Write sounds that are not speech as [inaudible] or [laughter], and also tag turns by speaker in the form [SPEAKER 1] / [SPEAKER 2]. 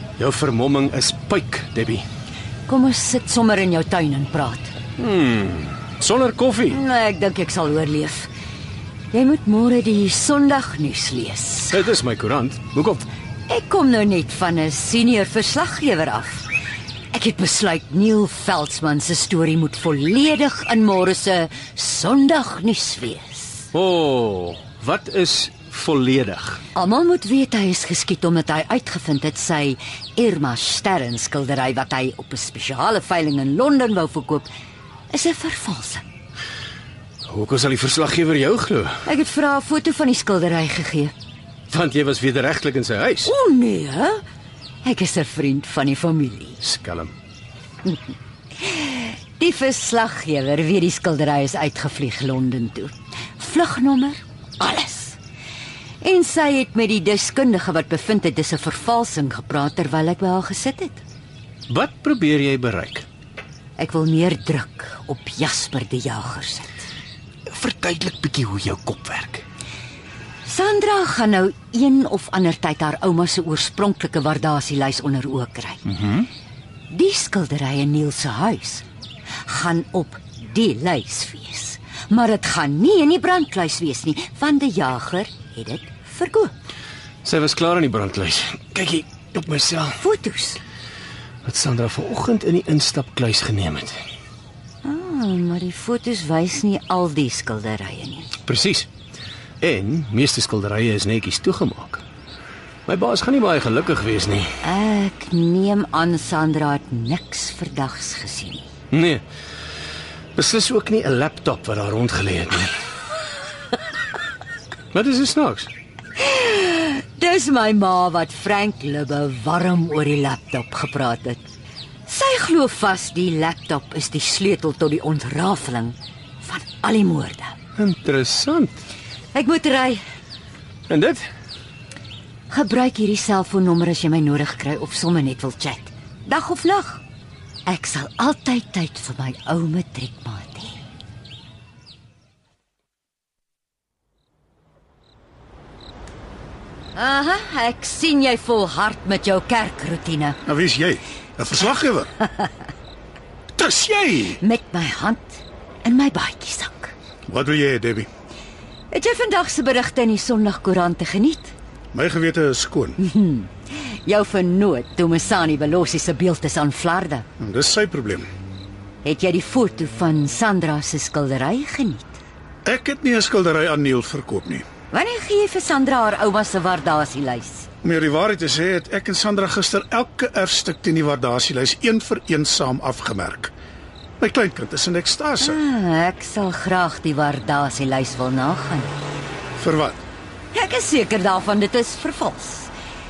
[SPEAKER 1] Jou vermomming is pyk, Debbie.
[SPEAKER 2] Kom ons sit sommer in jou tuin en praat.
[SPEAKER 1] Sonder koffie.
[SPEAKER 2] Nee, ek dink ek sal oorleef. Jy moet môre die Sondagnuus lees.
[SPEAKER 1] Dit is my koerant. Hoekom?
[SPEAKER 2] Ek kom nou net van 'n senior verslaggewer af. Ek het besluit Neil Veldsmann se storie moet volledig in môre se Sondagnuus wees.
[SPEAKER 1] O, oh, wat is volledig?
[SPEAKER 2] Almal moet weet hy is geskiet omdat hy uitgevind het sy Irma Stern skildery wat hy op 'n spesiale veiling in Londen wou verkoop, is 'n vervalsing.
[SPEAKER 1] Hoekom sal die verslaggewer jou glo?
[SPEAKER 2] Ek het vir haar 'n foto van die skildery gegee.
[SPEAKER 1] Want jy was wederregtelik in sy huis.
[SPEAKER 2] O nee, hè? Ek is 'n vriend van die familie.
[SPEAKER 1] Skelm.
[SPEAKER 2] Die verslaggewer weet die skildery is uitgevlieg Londen toe. Vlugnommer, alles. En sy het met die deskundige wat bevind het dis 'n vervalsing gepraat terwyl ek by haar gesit het.
[SPEAKER 1] Wat probeer jy bereik?
[SPEAKER 2] Ek wil meer druk op Jasper die Jager sit.
[SPEAKER 1] Verduidelik bietjie hoe jou kop werk.
[SPEAKER 2] Sandra gaan nou een of ander tyd haar ouma se oorspronklike waardasielys onder oë kry. Die skilderye in Neil se huis gaan op die lys wees. Maar dit gaan nie in die brandkluis wees nie, want die jager het dit verkoop.
[SPEAKER 1] Sy was klaar aan die brandlys. Kyk hier op my sel
[SPEAKER 2] Fotos.
[SPEAKER 1] wat Sandra vanoggend in die instapkluis geneem het.
[SPEAKER 2] Ah, maar die fotos wys nie al die skilderye nie.
[SPEAKER 1] Presies. En meeste skilderye is netjies toegemaak. My baas gaan nie baie gelukkig wees nie.
[SPEAKER 2] Ek neem aan Sandra het niks verdags gesien nie.
[SPEAKER 1] Nee. Beslis ook nie 'n laptop wat daar rond gelê het nie. [laughs] Wat is dit snaaks?
[SPEAKER 2] Dis my ma wat Frank Libbe warm oor die laptop gepraat het. Sy glo vas die laptop is die sleutel tot die ontrafeling van al die moorde.
[SPEAKER 1] Interessant.
[SPEAKER 2] Ek moet ry.
[SPEAKER 1] En dit?
[SPEAKER 2] Gebruik hierdie selfoonnommer as jy my nodig kry of sommer net wil chat. Dag of nag. Ek sal altyd tyd vir my ou matriekmaat hê. Aha, ek sien jy volhard met jou kerkroetine.
[SPEAKER 3] Nou wie's jy? 'n Verslaggewer. Dis jy.
[SPEAKER 2] met my hand in my baadjiesak.
[SPEAKER 3] Wat wil jy, hê, Debbie?
[SPEAKER 2] Het jy vandag se berigte in die Sondagkoerante geniet?
[SPEAKER 3] My gewete is skoon.
[SPEAKER 2] Jou vernoot Domisani Belossi se beeld is aan Vlarde.
[SPEAKER 3] En dis sy probleem.
[SPEAKER 2] Het jy die foto van Sandra se skildery geniet?
[SPEAKER 3] Ek het nie 'n skildery aan Neil verkoop nie.
[SPEAKER 2] Wanneer gee jy vir Sandra haar ouma se waardasielys?
[SPEAKER 3] Om jou die waarheid te sê, het ek en Sandra gister elke erfstuk teen die waardasielys een vir een saam afgemerk. My kleinkind is in ekstase.
[SPEAKER 2] Ah, ek sal graag die waardasielys wil nagaan.
[SPEAKER 3] Vir wat?
[SPEAKER 2] Ek is seker daarvan dit is vervals.